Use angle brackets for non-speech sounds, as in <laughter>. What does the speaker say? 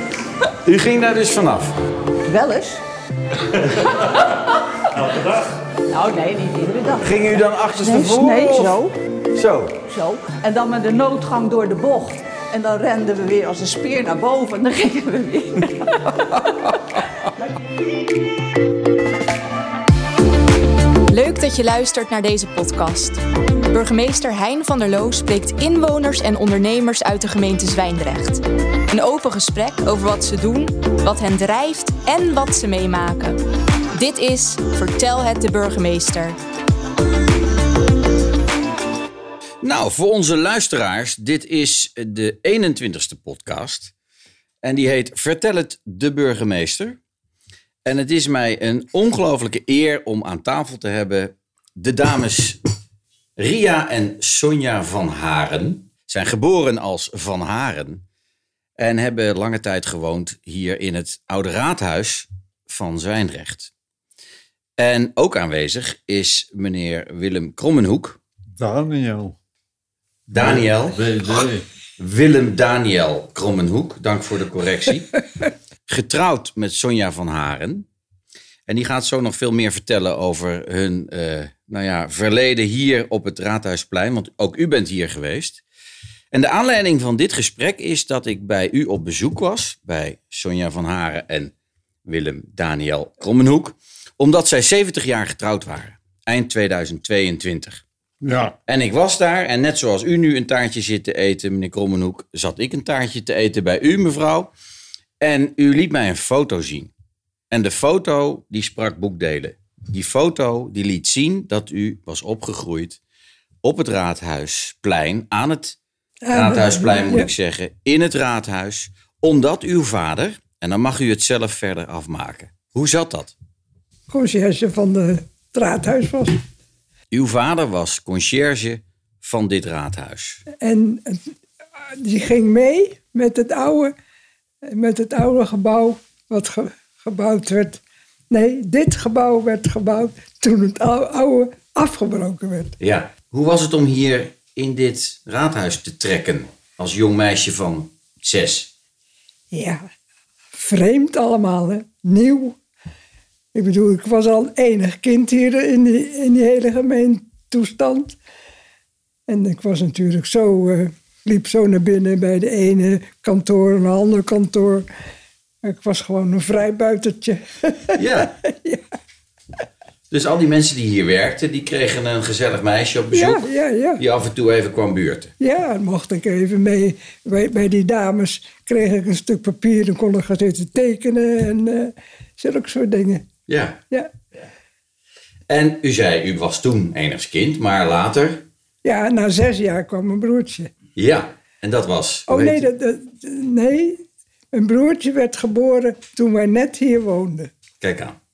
U ging daar dus vanaf. Wel eens. <laughs> Elke dag? Nou, nee, niet iedere dag. Ging u dan achterstevoren? nee, of- zo. Zo. Zo. En dan met de noodgang door de bocht. En dan renden we weer als een speer naar boven. En dan gingen we weer. Leuk dat je luistert naar deze podcast. Burgemeester Hein van der Loo spreekt inwoners en ondernemers uit de gemeente Zwijndrecht. Een open gesprek over wat ze doen, wat hen drijft en wat ze meemaken. Dit is Vertel het de burgemeester. Nou, voor onze luisteraars, dit is de 21ste podcast. En die heet Vertel het de burgemeester. En het is mij een ongelooflijke eer om aan tafel te hebben de dames Ria en Sonja van Haren. Zijn geboren als Van Haren en hebben lange tijd gewoond hier in het Oude Raadhuis van Zwijndrecht. En ook aanwezig is meneer Willem Krommenhoek, Daniel. Daniel. BD. Willem Daniel Krommenhoek, dank voor de correctie. Getrouwd met Sonja van Haren. En die gaat zo nog veel meer vertellen over hun eh, nou ja, verleden hier op het Raadhuisplein. Want ook u bent hier geweest. En de aanleiding van dit gesprek is dat ik bij u op bezoek was. Bij Sonja van Haren en Willem Daniel Krommenhoek. Omdat zij 70 jaar getrouwd waren. Eind 2022. Ja, En ik was daar en net zoals u nu een taartje zit te eten, meneer Krommenhoek, zat ik een taartje te eten bij u, mevrouw. En u liet mij een foto zien. En de foto, die sprak boekdelen. Die foto, die liet zien dat u was opgegroeid op het Raadhuisplein, aan het Raadhuisplein moet ik zeggen, in het Raadhuis, omdat uw vader, en dan mag u het zelf verder afmaken. Hoe zat dat? conciërge van de Traathuis was. Uw vader was conciërge van dit raadhuis. En eh, die ging mee met het oude, met het oude gebouw wat ge- gebouwd werd. Nee, dit gebouw werd gebouwd toen het ou- oude afgebroken werd. Ja. Hoe was het om hier in dit raadhuis te trekken als jong meisje van zes? Ja, vreemd allemaal, hè? nieuw. Ik bedoel, ik was al enig kind hier in die, in die hele gemeentoestand. En ik was natuurlijk zo, eh, liep zo naar binnen bij de ene kantoor en de andere kantoor. Ik was gewoon een <laughs> vrijbuitertje. <laughs> Ja. Dus al die mensen die hier werkten, die kregen een gezellig meisje op bezoek. Ja, ja, ja. Die af en toe even kwam buurten. Ja, en mocht ik even mee. Bij, bij die dames kreeg ik een stuk papier en kon ik gaan zitten tekenen en eh, zulke soort dingen. Ja. Ja. En u zei, u was toen enigszins kind, maar later... ja, na zes jaar kwam mijn broertje. Ja. En dat was... Oh hoe nee, heet het? dat, dat- nee, mijn broertje werd geboren toen wij net hier woonden. Kijk aan.